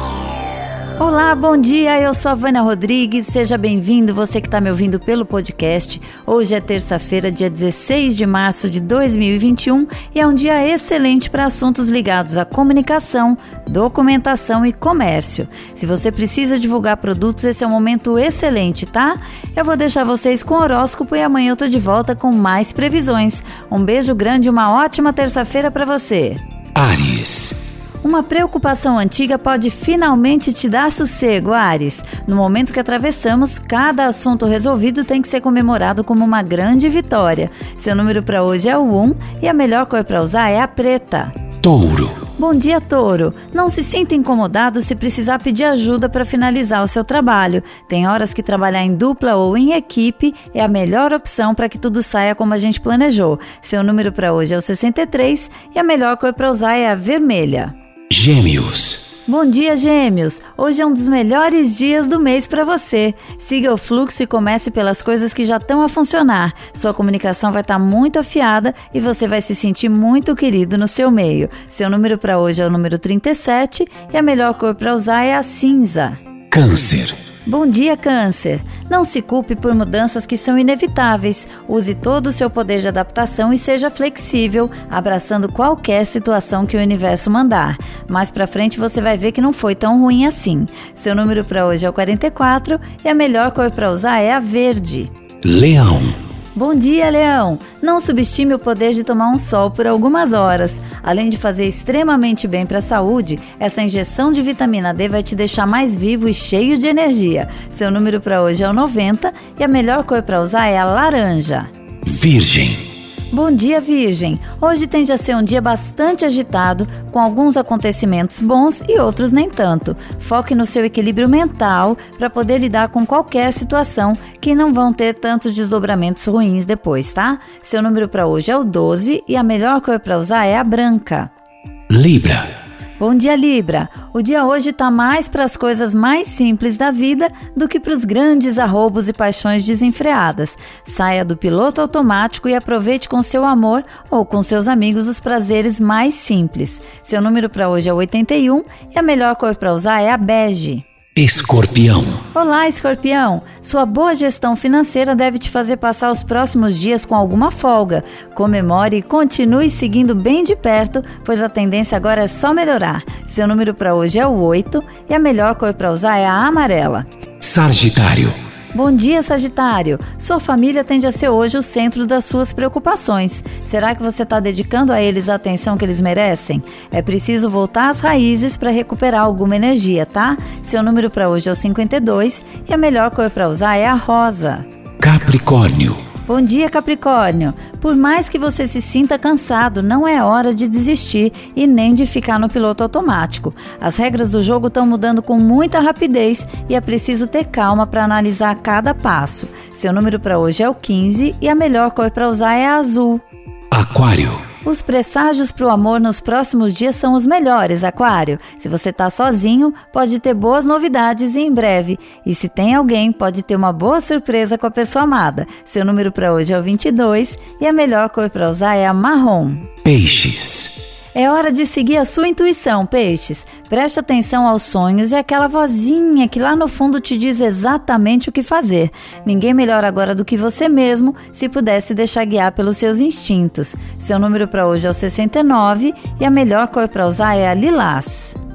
Olá, bom dia. Eu sou a Vânia Rodrigues. Seja bem-vindo, você que está me ouvindo pelo podcast. Hoje é terça-feira, dia 16 de março de 2021 e é um dia excelente para assuntos ligados à comunicação, documentação e comércio. Se você precisa divulgar produtos, esse é um momento excelente, tá? Eu vou deixar vocês com o horóscopo e amanhã eu tô de volta com mais previsões. Um beijo grande e uma ótima terça-feira para você. Ares. Uma preocupação antiga pode finalmente te dar sossego, Ares. No momento que atravessamos, cada assunto resolvido tem que ser comemorado como uma grande vitória. Seu número para hoje é o 1 e a melhor cor para usar é a preta. Touro. Bom dia, Touro. Não se sinta incomodado se precisar pedir ajuda para finalizar o seu trabalho. Tem horas que trabalhar em dupla ou em equipe é a melhor opção para que tudo saia como a gente planejou. Seu número para hoje é o 63 e a melhor cor para usar é a vermelha. Gêmeos. Bom dia, Gêmeos! Hoje é um dos melhores dias do mês para você. Siga o fluxo e comece pelas coisas que já estão a funcionar. Sua comunicação vai estar tá muito afiada e você vai se sentir muito querido no seu meio. Seu número para hoje é o número 37 e a melhor cor para usar é a cinza. Câncer. Bom dia, Câncer! Não se culpe por mudanças que são inevitáveis. Use todo o seu poder de adaptação e seja flexível, abraçando qualquer situação que o universo mandar. Mais para frente você vai ver que não foi tão ruim assim. Seu número para hoje é o 44 e a melhor cor para usar é a verde. Leão. Bom dia, Leão! Não subestime o poder de tomar um sol por algumas horas. Além de fazer extremamente bem para a saúde, essa injeção de vitamina D vai te deixar mais vivo e cheio de energia. Seu número para hoje é o 90 e a melhor cor para usar é a laranja. Virgem. Bom dia, Virgem! Hoje tende a ser um dia bastante agitado, com alguns acontecimentos bons e outros nem tanto. Foque no seu equilíbrio mental para poder lidar com qualquer situação que não vão ter tantos desdobramentos ruins depois, tá? Seu número para hoje é o 12 e a melhor cor para usar é a branca. Libra. Bom dia, Libra! O dia hoje está mais para as coisas mais simples da vida do que para os grandes arrobos e paixões desenfreadas. Saia do piloto automático e aproveite com seu amor ou com seus amigos os prazeres mais simples. Seu número para hoje é 81 e a melhor cor para usar é a bege. Escorpião. Olá, Escorpião! Sua boa gestão financeira deve te fazer passar os próximos dias com alguma folga. Comemore e continue seguindo bem de perto, pois a tendência agora é só melhorar. Seu número para hoje é o 8 e a melhor cor para usar é a amarela. Sagitário. Bom dia, Sagitário! Sua família tende a ser hoje o centro das suas preocupações. Será que você está dedicando a eles a atenção que eles merecem? É preciso voltar às raízes para recuperar alguma energia, tá? Seu número para hoje é o 52 e a melhor cor para usar é a rosa. Capricórnio. Bom dia, Capricórnio. Por mais que você se sinta cansado, não é hora de desistir e nem de ficar no piloto automático. As regras do jogo estão mudando com muita rapidez e é preciso ter calma para analisar cada passo. Seu número para hoje é o 15 e a melhor cor para usar é a azul. Aquário. Os presságios para o amor nos próximos dias são os melhores, Aquário. Se você está sozinho, pode ter boas novidades em breve. E se tem alguém, pode ter uma boa surpresa com a pessoa amada. Seu número para hoje é o 22 e a melhor cor para usar é a marrom. Peixes. É hora de seguir a sua intuição, peixes. Preste atenção aos sonhos e aquela vozinha que lá no fundo te diz exatamente o que fazer. Ninguém melhor agora do que você mesmo se pudesse deixar guiar pelos seus instintos. Seu número para hoje é o 69 e a melhor cor para usar é a lilás.